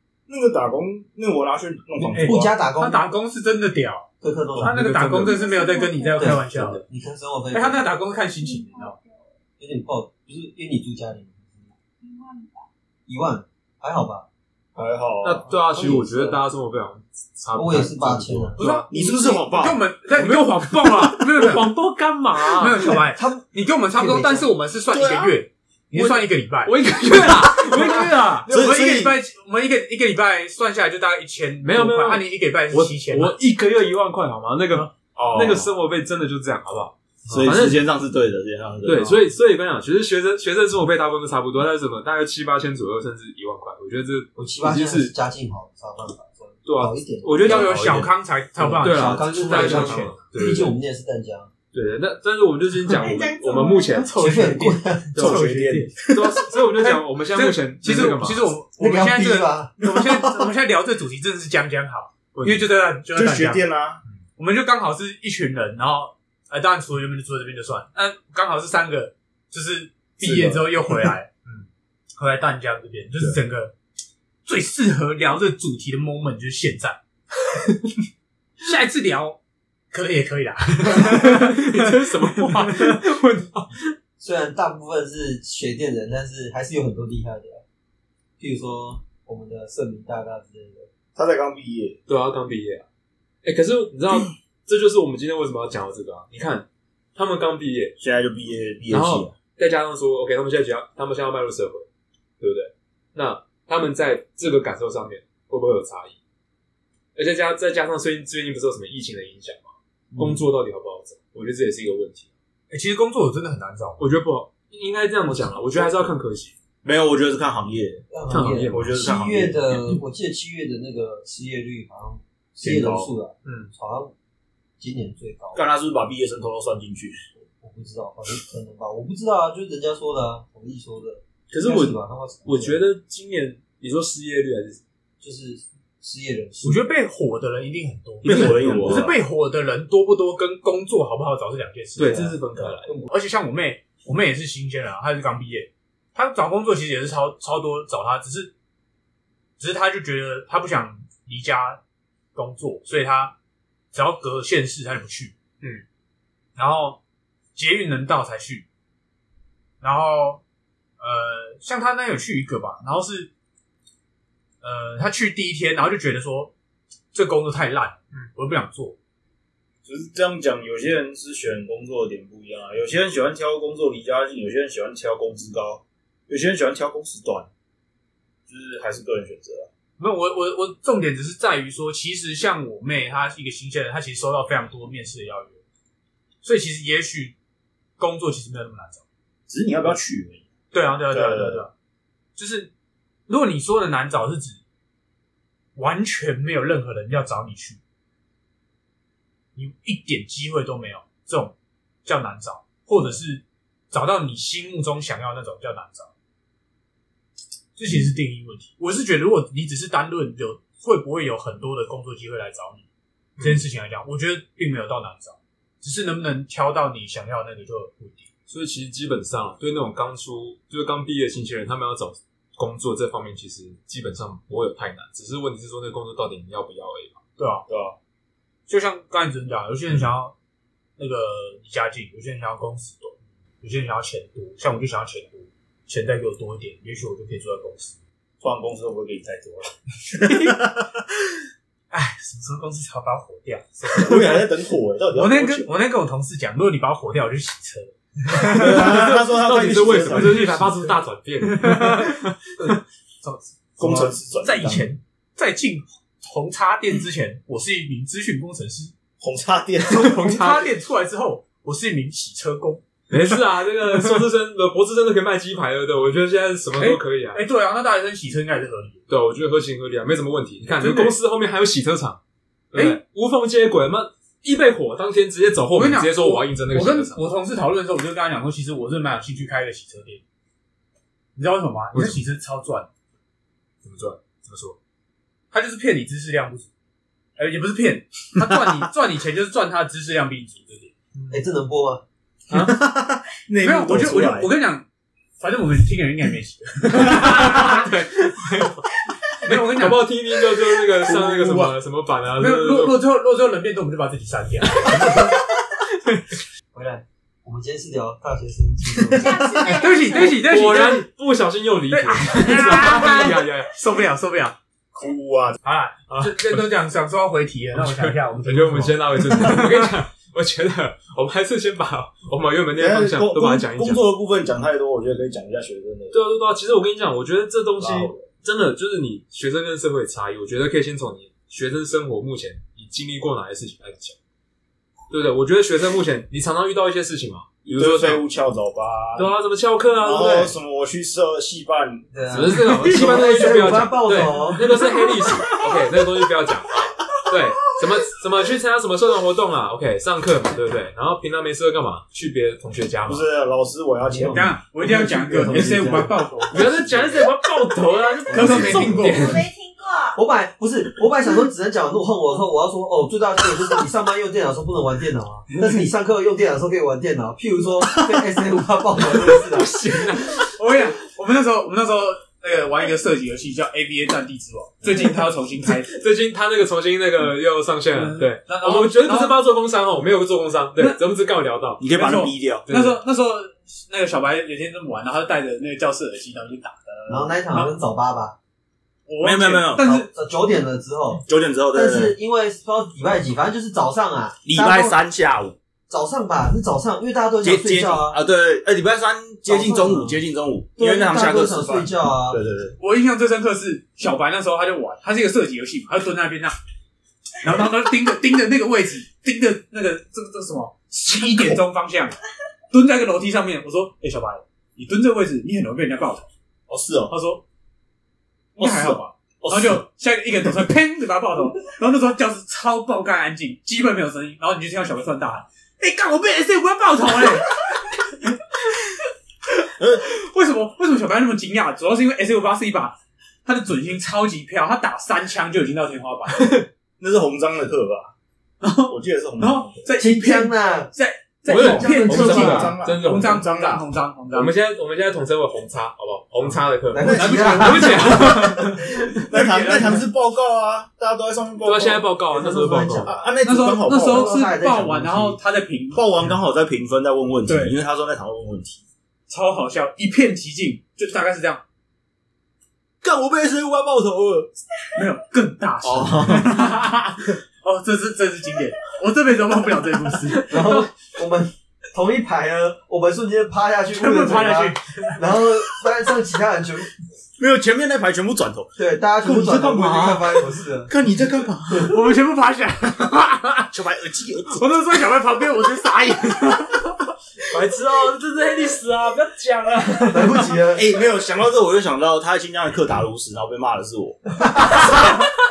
那个打工，那个我拿去弄房哎子。不加打工他，打工是真的屌，克克多他少？那个打工真是没有在跟你在对开玩笑哦真的。的。你看生活费哎，，他那个打工是看心情，你知道吗？有点爆，不是因为你住家里吗，一万吧，一万还好吧？还好那啊，对啊，其实我我也是觉得大家生活费好像差不多。我也是八千啊。不是啊，你是不是谎报你跟我们，但我你没跟有我谎报啊，没有没有谎报干嘛啊？没有小白，他们你跟我们差不多，但是我们是算一对个啊月，你是算一个礼拜，我一个月啊，我一个月啊，我们所一以个礼拜，我们一个一个礼拜算下来就大概一千，没有没有没有那你一个礼拜是我七千，啊我一个月一万块好吗？那个哦那个生活费真的就这样，好不好？所以反正时间上是对的，时间上是对，的。所以所以我跟你讲，其实学生学生生活费大部分都差不多，但是什么大概七八千左右，甚至一万块，我觉得这我七八已经千是是家境好，才有办法赚对啊好一点。我觉得要这有样好一点小康才才有办法对小啊，康出出来来小小康康，对毕对竟对我们念的是淡江，对，那但是我们就先讲我这样们子我们目前吗学费很贵，凑学店店。对啊，所以我们就讲我们现在目前其实那个嘛其实我我那个们要现在逼这个，吧？我们现在我们现在聊这主题真的是将将好，因为就在那就在就大学家，店啊啦，我们就刚好是一群人，然后呃，当然除了原本就住在这边就算，但刚好是三个，就是毕业之后又回来，嗯，回来淡江这边，就是整个最适合聊这主题的 moment 就是现在， 下一次聊可能也可以啦，你这是什 么话？ 虽然大部分是学电人，但是还是有很多厉害的啊，譬如说我们的盛明大大之类的。他才刚毕业，对啊，刚毕业啊。哎、可是你知道， 这就是我们今天为什么要讲到这个啊？你看，他们刚毕业，现在就毕业毕业季然后了，再加上说，OK，他们现在只要他们现在要迈入社会，对不对？那他们在这个感受上面会不会有差异？而且加再加上最近最近不是有什么疫情的影响吗？工作到底好不好找？我觉得这也是一个问题。啊欸其实工作我真的很难找，我觉得不好，应该这样讲啊。我觉得还是要看科系。没有，我觉得是看行业，看让行行业业，我觉得是看七行业月的，嗯我记得七月的那个失业率好像失业偏人高数啊，嗯，好像今年最高，看他是不是把毕业生偷偷算进 去。我不知道，反正可能吧，我不知道啊，就是人家说的啊，统计说的。可是应该我吧他们我觉得今年你说失业率还是就是失业人数，我觉得被火的人一定很多，被火人有可多啊是被火的人多不多跟工作好不好找是两件事，对，这啊是分开来。而且像我妹，我妹也是新鲜人、啊，她是刚毕业，她找工作其实也是超超多找她，只是只是她就觉得她不想离家工作，所以她只要隔县市她就不去，嗯，然后捷运能到才去，然后呃，像她那有去一个吧，然后是呃，她去第一天，然后就觉得说这工作太烂，嗯，我不想做，只是这样讲，有些人是选工作的点不一样啊，有些人喜欢挑工作离家近，有些人喜欢挑工资高，有些人喜欢挑工时短，就是还是个人选择啊。没有，我我我重点只是在于说，其实像我妹，她是一个新鲜人，她其实收到非常多面试的邀约，所以其实也许工作其实没有那么难找。只是你要不要去而已。对啊，对啊，对啊，对对啊，对啊，就是如果你说的难找，是指完全没有任何人要找你去，你一点机会都没有，这种叫难找，或者是找到你心目中想要的那种叫难找。这其实是定义问题。我是觉得，如果你只是单论有会不会有很多的工作机会来找你这件事情来讲，我觉得并没有到难找，只是能不能挑到你想要的那个就不一定。所以其实基本上对那种刚出就是刚毕业的新鲜人，他们要找工作这方面，其实基本上不会有太难，只是问题是说那个工作到底你要不要而已嘛。对啊，对啊，就像刚才主持人讲，有些人想要那个离家近，有些人想要工时短，有些人想要钱多，像我就想要钱多，钱再给我多一点，也许我就可以住在公司。不然公司会不会给你太多了？啊哎，什么时候公司才要把我火 掉？ 我也还在等火欸，到底要我那多久跟我那跟我同事讲，如果你把我火掉，我就洗车。 他说他到快底去是洗车为什么？场这是一百八十度大转 变。总之工程师转在以前，在进红叉店之前，我是一名资讯工程师；红叉 店，红叉店出来之后，我是一名洗车工。没事啊，这个硕士生、博士生都可以卖鸡排了，对，我觉得现在什么都可以啊。哎、对啊，那大学生洗车应该也是合理的。对，我觉得合情合理啊，没什么问题。你看，你真们的公司后面还有洗车场，哎哎，无缝接轨，那一被火当天直接走后我跟门，你直讲，接说我要应征那个我洗车跟场。我同事讨论的时候，我就跟他讲说，其实我是蛮有兴趣开一个洗车店。你知道为什么吗？你为的什洗么车超赚，怎么赚？怎么说？他就是骗你知识量不足，呃，也不是骗，他赚你赚你钱就是赚他的知识量比你足这点。 哎、这能播吗？内没有，我抖就出我就来我跟你讲，反正我们听的人应该没洗。 对，没有，我跟你搞讲不，好听一听就就那个上那个什么什么版啊，没有，就是若若之后若之后人变多，我们就把自己删 掉。回来，我们今天是聊大学 生青春下次哎 对不起，对不起，对不起，果对不然不啊小心又离题了。起呀呀呀！受不了，受不了。哭啊！好啦，这这都讲想说要回题了，那我想一下，我们我觉得我们先拉回正题。我跟你讲，我觉得我们还是先把 我们原本那些方但是向工都把它讲哎工一讲。工作的部分讲太多，我觉得可以讲一下学生的。对啊，对啊，其实我跟你讲，我觉得这东西拉回来真的就是你学生跟社会的差异，我觉得可以先从你学生生活目前你经历过哪些事情来讲，对不对？我觉得学生目前你常常遇到一些事情嘛，比如就说是像废物翘走吧，对啊，怎么翘课啊，然对不后对？什么我去社戏办，对啊只，是这种一般东西就不要我把他 讲，抱对走，那个是黑历史。OK，那个东西不要讲。对，怎么怎么去参加什么社团活动啊？OK，上课嘛，对不对？然后平常没事会干嘛？去别的同学家不嘛。是老师我要钱等一，下我一定要讲一个 S A 五八爆头，不要再讲这些，我要爆头了、啊，这 可可没听过，我没听过，我本来不是，我本来想说只能讲怒恨我，说我要说哦，最大的缺点就是你上班用电脑的时候不能玩电脑 啊，但是你上课用电脑的时候可以玩电脑，譬如说被 S M 八爆头这件事啊，行啊。 我跟你讲，我们那时候我们那时候那个玩一个射击游戏叫 A B A 战地之王，嗯最近它要重新开 始。最近他那个重新那个又上线了，嗯对。然后我们绝对不是然后帮他做工伤哦，我没有做工伤，对，咱们只是刚好聊到。你可以把没他错逼掉。对那时候那时候那个小白有一天这么玩，然后他就带着那个教室耳机，然后就打。然后那一场好像早八吧，我忘记没有没有没有但是早呃九点了之后，九点之后，对但对对是因为不知道礼拜几，反正就是早上啊，礼大拜家都三下午早上吧，是早上，因为大家都想接睡接近觉啊，啊，对，哎，礼拜三接近中早上午，啊接近中午，因对啊为那堂大下家课都吃想睡饭。觉啊，对对对，我印象最深刻是小白那时候他就玩，他是一个射击游戏嘛，他就蹲在那边那样，然后他就盯着 盯着那个位置，盯着那个这这什么十一点钟方向，蹲在一个楼梯上面。我说：“哎、小白，你蹲这个位置，你很容易被人家爆头。哦是”哦，他说：“应哦该还好吧。哦然后就下一个一个人走出来， 砰就把他爆头。然后那时候教室超爆干安静，基本没有声音。然后你就听到小白突然大喊：“哎、干！我被 S A 要爆头嘞、呃 为什么？为什么小白那么惊讶？主要是因为 S 五八是一把它的准星超级飘，它打三枪就已经到天花板，那是红章的课吧？然后我记得是红然章的后课。在一新疆片啊，在我有一片红章寂静啊红章啊真的红章红红章章红章红我章，们现在我们现在统称为红叉，好不好？红叉的课，来不及啦来不及啊，那堂那堂是报告啊，大家都在上面报对告啊，啊。现在报告啊，那时候报告，啊啊，那那组时刚好候报那时完候是爆完，然后他在评论，报完刚好在评分，在问问题对，因为他说那堂会问问题。超好笑，一片寂静，就大概是这样，干，我被谁挖爆头了？没有更大声。 哦，这是这是经典，我这辈子都忘不了这一故 事。然后我们同一排呢，我们瞬间趴下去，全 部趴下去，然后班上其他人全部没有，前面那排全部转头。对大家全部转头过去看发生什么事了。看你在干嘛？我们全部趴下来。小白耳机耳我那时候在小白旁边，我直接傻眼。白痴哦，这是黑历史啊，不要讲了。来不及了，哎，没有想到这，我就想到他在新疆的课打炉石，然后被骂的是我。哦